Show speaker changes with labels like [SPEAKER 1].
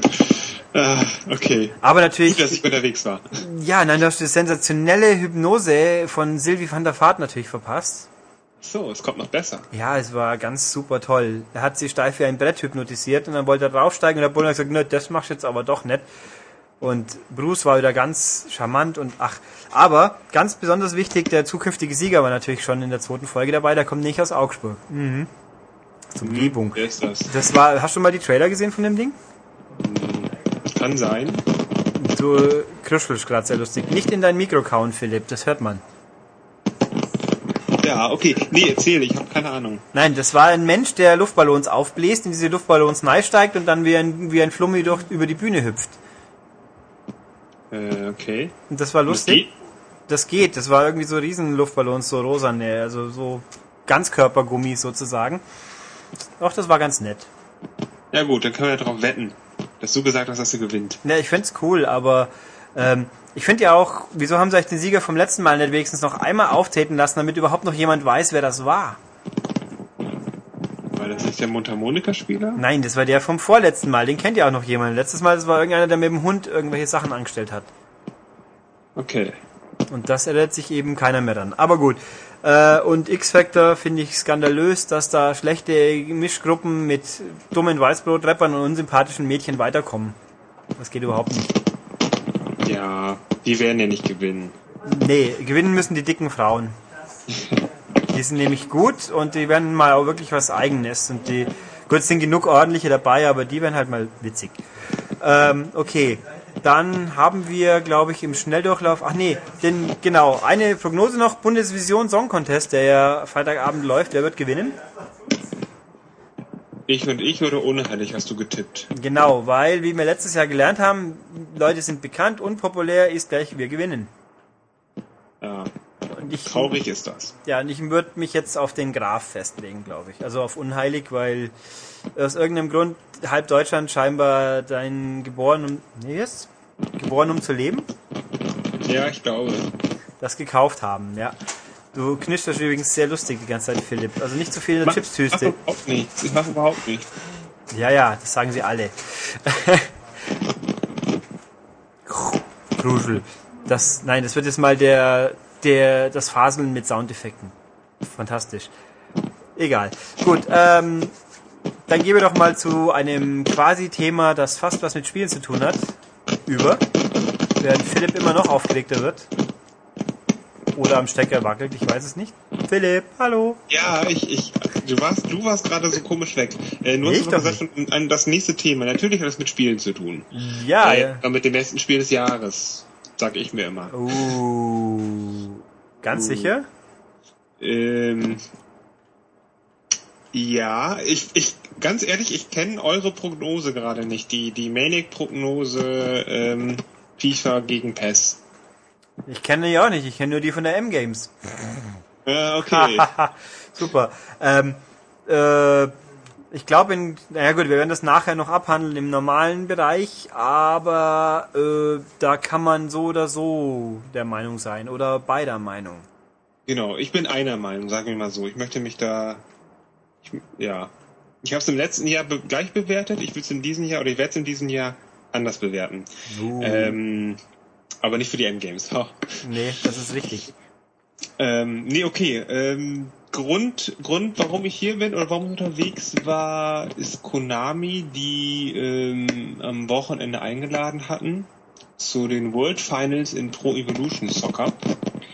[SPEAKER 1] Ah, okay.
[SPEAKER 2] Aber
[SPEAKER 1] Gut,
[SPEAKER 2] natürlich,
[SPEAKER 1] dass ich unterwegs war.
[SPEAKER 2] ja, nein, du hast die sensationelle Hypnose von Sylvie van der Vaart natürlich verpasst.
[SPEAKER 1] So, es kommt noch besser.
[SPEAKER 2] Ja, es war ganz super toll. Er hat sie steif wie ein Brett hypnotisiert und dann wollte er draufsteigen und der Bullen hat gesagt, ne, das machst du jetzt aber doch nicht. Und Bruce war wieder ganz charmant und ach, aber ganz besonders wichtig, der zukünftige Sieger war natürlich schon in der zweiten Folge dabei, der kommt nicht aus Augsburg. Mhm. Der Umgebung.
[SPEAKER 1] Wer ist das?
[SPEAKER 2] Das war, hast du mal die Trailer gesehen von dem Ding?
[SPEAKER 1] Kann sein.
[SPEAKER 2] Du kruschelst gerade sehr lustig. Nicht in dein Mikro kauen, Philipp, das hört man.
[SPEAKER 1] Ja, okay. Nee, erzähl, ich habe keine Ahnung.
[SPEAKER 2] Nein, das war ein Mensch, der Luftballons aufbläst, in diese Luftballons steigt und dann wie ein, wie ein Flummi durch, über die Bühne hüpft.
[SPEAKER 1] Äh, okay.
[SPEAKER 2] Und das war lustig.
[SPEAKER 1] geht?
[SPEAKER 2] Das geht. Das war irgendwie so riesen Luftballons, so rosane, also so Ganzkörpergummis sozusagen. Doch, das war ganz nett.
[SPEAKER 1] Ja gut, dann können wir ja drauf wetten, dass du gesagt hast, dass du gewinnt.
[SPEAKER 2] Ja, ich find's cool, aber ähm, ich finde ja auch, wieso haben sie euch den Sieger vom letzten Mal nicht wenigstens noch einmal auftreten lassen, damit überhaupt noch jemand weiß, wer das war?
[SPEAKER 1] Weil das ist der Mundharmonika-Spieler?
[SPEAKER 2] Nein, das war der vom vorletzten Mal, den kennt ja auch noch jemand. Letztes Mal, das war irgendeiner, der mit dem Hund irgendwelche Sachen angestellt hat.
[SPEAKER 1] Okay.
[SPEAKER 2] Und das erinnert sich eben keiner mehr dran. Aber gut. Äh, und X-Factor finde ich skandalös, dass da schlechte Mischgruppen mit dummen Weißbrot-Rappern und unsympathischen Mädchen weiterkommen. Das geht überhaupt nicht.
[SPEAKER 1] Ja, die werden ja nicht gewinnen.
[SPEAKER 2] Nee, gewinnen müssen die dicken Frauen. Die sind nämlich gut und die werden mal auch wirklich was Eigenes. Und die, gut, es sind genug ordentliche dabei, aber die werden halt mal witzig. Ähm, okay. Dann haben wir, glaube ich, im Schnelldurchlauf, ach nee, denn genau, eine Prognose noch, Bundesvision Song Contest, der ja Freitagabend läuft, wer wird gewinnen?
[SPEAKER 1] Ich und ich oder unheilig hast du getippt.
[SPEAKER 2] Genau, weil, wie wir letztes Jahr gelernt haben, Leute sind bekannt, unpopulär ist gleich wir gewinnen.
[SPEAKER 1] Ja,
[SPEAKER 2] Und ich,
[SPEAKER 1] traurig ist das.
[SPEAKER 2] Ja, und ich würde mich jetzt auf den Graf festlegen, glaube ich. Also auf unheilig, weil aus irgendeinem Grund halb Deutschland scheinbar dein geboren um nee, jetzt? geboren um zu leben,
[SPEAKER 1] Ja, ich glaube.
[SPEAKER 2] das gekauft haben, ja. Du knirscht das übrigens sehr lustig die ganze Zeit, Philipp. Also nicht zu viel in der
[SPEAKER 1] Mach, mach
[SPEAKER 2] Chipstüste.
[SPEAKER 1] überhaupt nichts. Ich mache überhaupt nichts.
[SPEAKER 2] Ja, ja, das sagen sie alle. Kruschel. Das, nein, das wird jetzt mal der, der, das Faseln mit Soundeffekten. Fantastisch. Egal. Gut, ähm, dann gehen wir doch mal zu einem quasi Thema, das fast was mit Spielen zu tun hat, über. Während Philipp immer noch aufgeregter wird. Oder am Stecker wackelt, ich weiß es nicht. Philipp, hallo.
[SPEAKER 1] Ja, ich, ich, du warst, du warst gerade so komisch weg. Äh, nur
[SPEAKER 2] Ich
[SPEAKER 1] hast gesagt, schon an das nächste Thema. Natürlich hat das mit Spielen zu tun.
[SPEAKER 2] Ja,
[SPEAKER 1] äh,
[SPEAKER 2] ja.
[SPEAKER 1] mit dem besten Spiel des Jahres, sag ich mir immer.
[SPEAKER 2] Uh, ganz
[SPEAKER 1] Uh.
[SPEAKER 2] sicher?
[SPEAKER 1] Ähm, ja, ich, ich, ganz ehrlich, ich kenne eure Prognose gerade nicht. Die, die Manic-Prognose, ähm, FIFA gegen PES.
[SPEAKER 2] Ich kenne die auch nicht, ich kenne nur die von der M-Games.
[SPEAKER 1] Äh, okay.
[SPEAKER 2] Super. Ähm, äh, ich glaube, in, naja gut, wir werden das nachher noch abhandeln im normalen Bereich, aber äh, da kann man so oder so der Meinung sein oder beider Meinung.
[SPEAKER 1] Genau, ich bin einer Meinung, sagen wir mal so. Ich möchte mich da, ich, ja, ich habe es im letzten Jahr be gleich bewertet. Ich will es in diesem Jahr oder ich werde es in diesem Jahr anders bewerten. Ähm, aber nicht für die Endgames. Ha.
[SPEAKER 2] Nee, das ist richtig.
[SPEAKER 1] Ähm, nee, okay. Ähm, Grund, Grund, warum ich hier bin oder warum ich unterwegs war, ist Konami, die ähm, am Wochenende eingeladen hatten zu den World Finals in Pro Evolution Soccer.